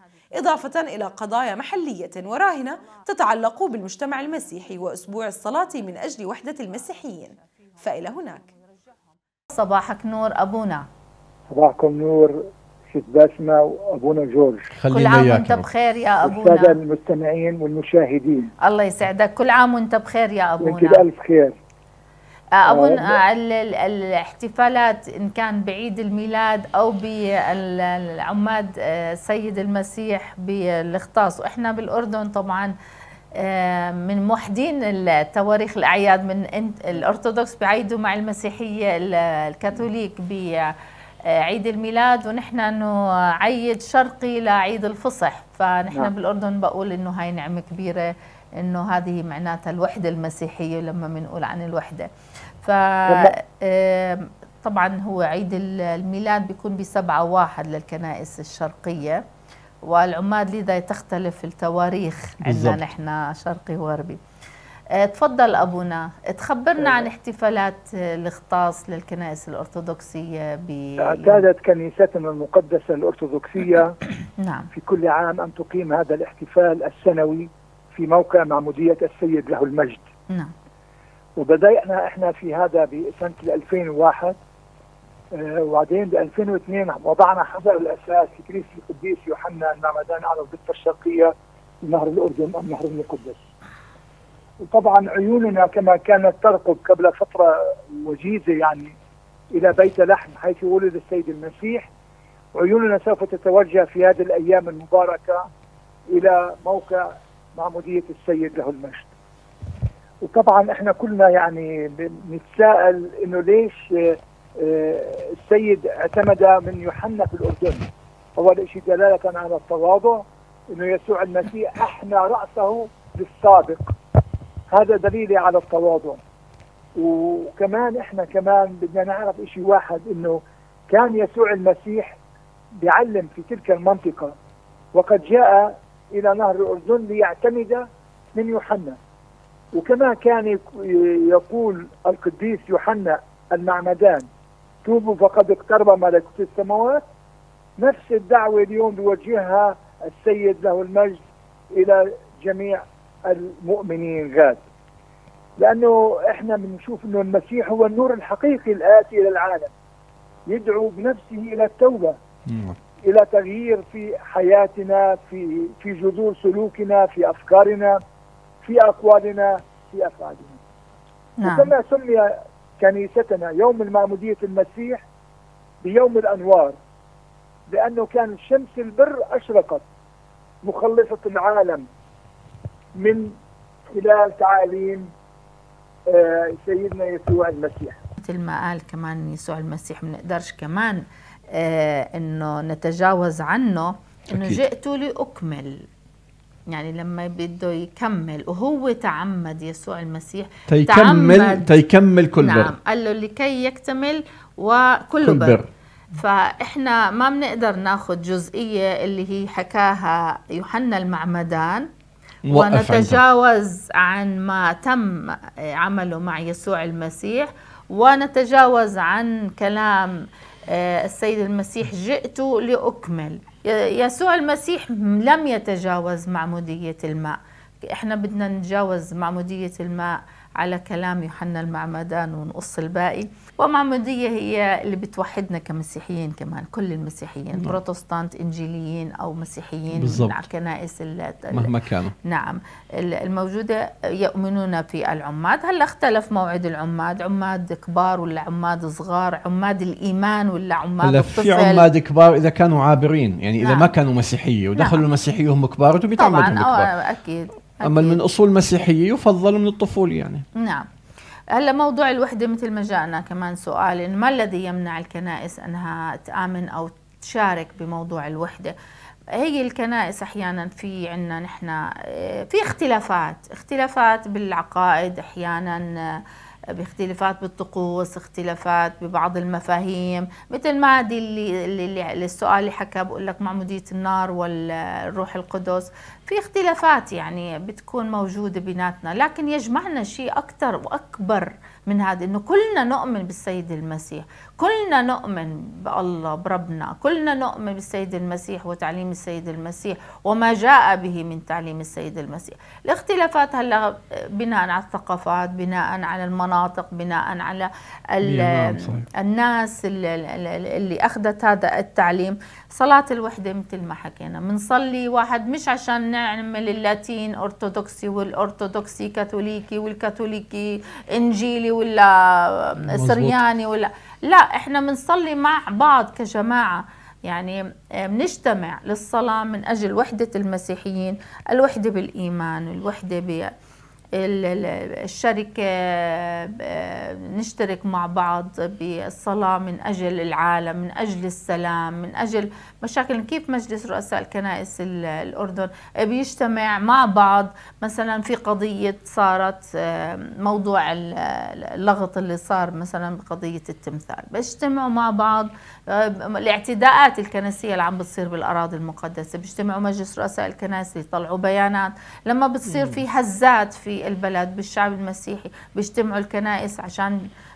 إضافة إلى قضايا محلية وراهنة تتعلق بالمجتمع المسيحي وأسبوع الصلاة من أجل وحدة المسيحيين. فإلى هناك. صباحك نور أبونا. صباحكم نور ست باسمة وأبونا جورج. كل عام يا رب. بخير يا السادة أبونا. المستمعين والمشاهدين. الله يسعدك. كل عام وأنت بخير يا أبونا. بألف خير. آه، آه، ال- الاحتفالات إن كان بعيد الميلاد أو بالعماد السيد المسيح بالإختصاص وإحنا بالأردن طبعا آه، من موحدين التواريخ الأعياد من الأرثوذكس بعيدوا مع المسيحية ال- الكاثوليك بعيد الميلاد ونحن نعيد شرقي لعيد الفصح فنحن نعم. بالأردن بقول إنه هاي نعمة كبيرة إنه هذه معناتها الوحدة المسيحية لما بنقول عن الوحدة ف آم، طبعا هو عيد ال- الميلاد بيكون بسبعة واحد للكنائس الشرقية والعماد لذا تختلف التواريخ عندنا. نحن شرقي وغربي آه، تفضل أبونا. تخبرنا عن احتفالات آه، الاختصاص للكنائس الأرثوذكسية ب اعتادت كنيستنا المقدسة الأرثوذكسية. نعم. في كل عام أن تقيم هذا الاحتفال السنوي في موقع معمودية السيد له المجد. نعم. وبدأنا إحنا في هذا بسنة 2001 آه، وبعدين ب 2002 وضعنا حجر الأساس في كنيسة القديس يوحنا المعمدان على الضفة الشرقية لنهر الأردن أم نهر المقدس. وطبعا عيوننا كما كانت ترقب قبل فترة وجيزة يعني إلى بيت لحم حيث ولد السيد المسيح. عيوننا سوف تتوجه في هذه الأيام المباركة إلى موقع معمودية السيد له المجد. وطبعا إحنا كلنا يعني بنتساءل إنه ليش آه، السيد اعتمد من يوحنا في الأردن. أول شيء دلالة على التواضع إنه يسوع المسيح أحنى رأسه للسابق هذا دليل على التواضع. وكمان إحنا كمان بدنا نعرف شيء واحد إنه كان يسوع المسيح بيعلم في تلك المنطقة وقد جاء إلى نهر الاردن ليعتمد من يوحنا. وكما كان يقول القديس يوحنا المعمدان توبوا فقد اقترب ملكوت السماوات. نفس الدعوة اليوم بيوجهها السيد له المجد إلى جميع المؤمنين غاد. لأنه إحنا بنشوف أنه المسيح هو النور الحقيقي الآتي إلى العالم. يدعو بنفسه إلى التوبة نعم. إلى تغيير في حياتنا في في جذور سلوكنا في أفكارنا في أقوالنا في أفعالنا. نعم. وكما سمي كنيستنا يوم المعمودية المسيح بيوم الأنوار لأنه كان شمس البر أشرقت مخلصة العالم. من خلال تعاليم آه، سيدنا يسوع المسيح مثل ما قال كمان يسوع المسيح ما نقدرش كمان آه إنه نتجاوز عنه إنه. جئت لأكمل يعني لما بده يكمل وهو تعمد يسوع المسيح تيكمل تعمد. تيكمل كل نعم بر قال له لكي يكتمل وكل كل بر بر فإحنا ما بنقدر ناخذ جزئية اللي هي حكاها يوحنا المعمدان. ونتجاوز عن ما تم عمله مع يسوع المسيح ونتجاوز عن كلام آه، السيد المسيح جئت لأكمل. يسوع المسيح لم يتجاوز معمودية الماء. إحنا بدنا نتجاوز معمودية الماء على كلام يوحنا المعمدان ونقص الباقي. ومعمودية هي اللي بتوحدنا كمسيحيين كمان كل المسيحيين بروتستانت إنجيليين أو مسيحيين بالضبط. من الكنائس ال- مهما كانوا. نعم. ال- الموجودة يؤمنون في العماد. هلا اختلف موعد العماد. عماد كبار ولا عماد صغار؟ عماد الإيمان ولا عماد هلا في عماد كبار إذا كانوا عابرين. يعني إذا نعم. ما كانوا مسيحية ودخلوا نعم. المسيحيه وهم كبار وبيتعمدوا طبعا. آه، أكيد. أما. من أصول مسيحية يفضل من الطفولة يعني. نعم. هلا موضوع الوحدة مثل ما جاءنا كمان سؤال ما الذي يمنع الكنائس أنها تآمن أو تشارك بموضوع الوحدة؟ هي الكنائس أحيانا في عنا نحن آه، في اختلافات اختلافات بالعقائد أحيانا باختلافات بالطقوس اختلافات ببعض المفاهيم مثل ما دي اللي, اللي, السؤال اللي حكى بقول لك معمودية النار والروح القدس في اختلافات يعني بتكون موجودة بيناتنا لكن يجمعنا شيء أكثر وأكبر من هذا إنه كلنا نؤمن بالسيد المسيح كلنا نؤمن بالله بربنا كلنا نؤمن بالسيد المسيح وتعليم السيد المسيح وما جاء به من تعليم السيد المسيح. الاختلافات هلا بناء على الثقافات بناء على المناطق بناء على نعم، الناس اللي, اللي أخذت هذا التعليم. صلاة الوحدة مثل ما حكينا بنصلي واحد مش عشان نعمل اللاتين أرثوذكسي والأرثوذكسي كاثوليكي والكاثوليكي إنجيلي ولا سرياني ولا لا إحنا بنصلي مع بعض كجماعة. يعني بنجتمع للصلاة من أجل وحدة المسيحيين الوحدة بالإيمان الوحدة الشركة نشترك مع بعض بالصلاة من أجل العالم من أجل السلام من أجل مشاكل. كيف مجلس رؤساء الكنائس الأردن بيجتمع مع بعض؟ مثلا في قضية صارت موضوع اللغط اللي صار مثلا بقضية التمثال. بيجتمعوا مع بعض الاعتداءات الكنسية اللي عم بتصير بالأراضي المقدسة. بيجتمعوا مجلس رؤساء الكنائس يطلعوا بيانات. لما بتصير في هزات في البلد بالشعب المسيحي بيجتمعوا الكنائس عشان